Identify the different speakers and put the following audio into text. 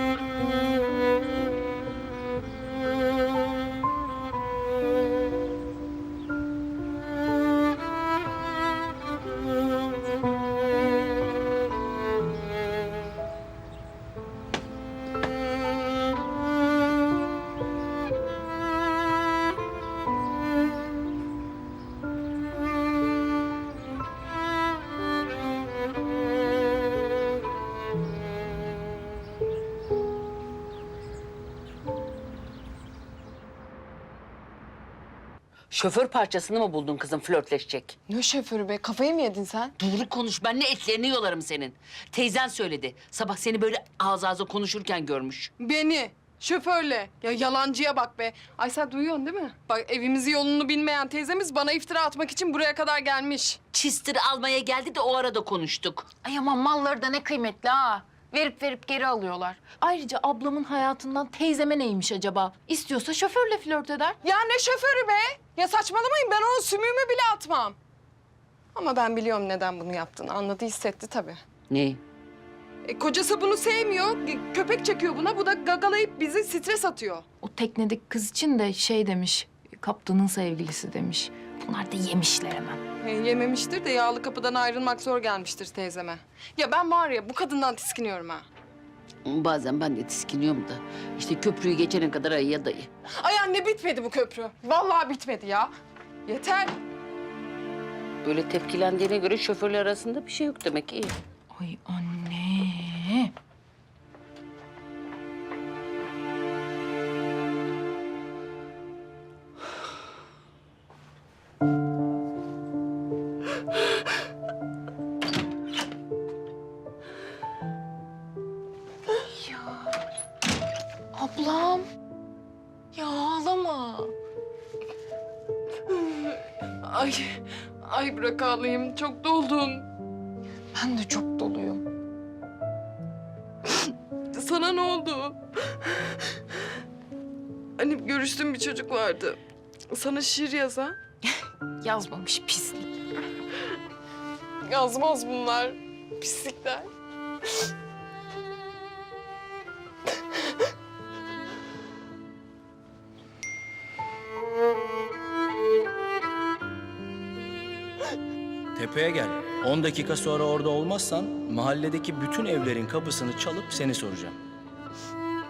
Speaker 1: Şoför parçasını mı buldun kızım flörtleşecek?
Speaker 2: Ne şoförü be? Kafayı mı yedin sen?
Speaker 1: Doğru konuş. Ben ne etlerini yolarım senin. Teyzen söyledi. Sabah seni böyle ağız ağza konuşurken görmüş.
Speaker 2: Beni. Şoförle. Ya yalancıya bak be. Ay sen duyuyorsun değil mi? Bak evimizi yolunu bilmeyen teyzemiz bana iftira atmak için buraya kadar gelmiş.
Speaker 1: Çistir almaya geldi de o arada konuştuk.
Speaker 3: Ay aman malları da ne kıymetli ha. Verip verip geri alıyorlar. Ayrıca ablamın hayatından teyzeme neymiş acaba? İstiyorsa şoförle flört eder.
Speaker 2: Ya ne şoförü be? Ya saçmalamayın ben onun sümüğümü bile atmam. Ama ben biliyorum neden bunu yaptığını. Anladı, hissetti tabii.
Speaker 1: Ne?
Speaker 2: E, kocası bunu sevmiyor. e, Köpek çekiyor buna. Bu da gagalayıp bizi stres atıyor.
Speaker 3: O teknedeki kız için de şey demiş, kaptanın sevgilisi demiş. Bunlar da yemişler hemen.
Speaker 2: E, yememiştir de yağlı kapıdan ayrılmak zor gelmiştir teyzeme. Ya ben var ya bu kadından tiskiniyorum ha.
Speaker 1: Bazen ben de tiskiniyorum da. İşte köprüyü geçene kadar ayıya dayı.
Speaker 2: Ay anne bitmedi bu köprü. Vallahi bitmedi ya. Yeter.
Speaker 1: Böyle tepkilendiğine göre şoförler arasında bir şey yok demek iyi.
Speaker 3: Ay anne. Ya ablam.
Speaker 4: Ya ağlama.
Speaker 2: Ay, ay bırak ağlayayım. Çok doldum.
Speaker 3: Ben de çok doluyum.
Speaker 2: Sana ne oldu? Hani görüştüğüm bir çocuk vardı. Sana şiir yazan.
Speaker 3: Yazmamış pislik.
Speaker 2: Yazmaz bunlar. Pislikler.
Speaker 5: Tepeye gel. 10 dakika sonra orada olmazsan mahalledeki bütün evlerin kapısını çalıp seni soracağım.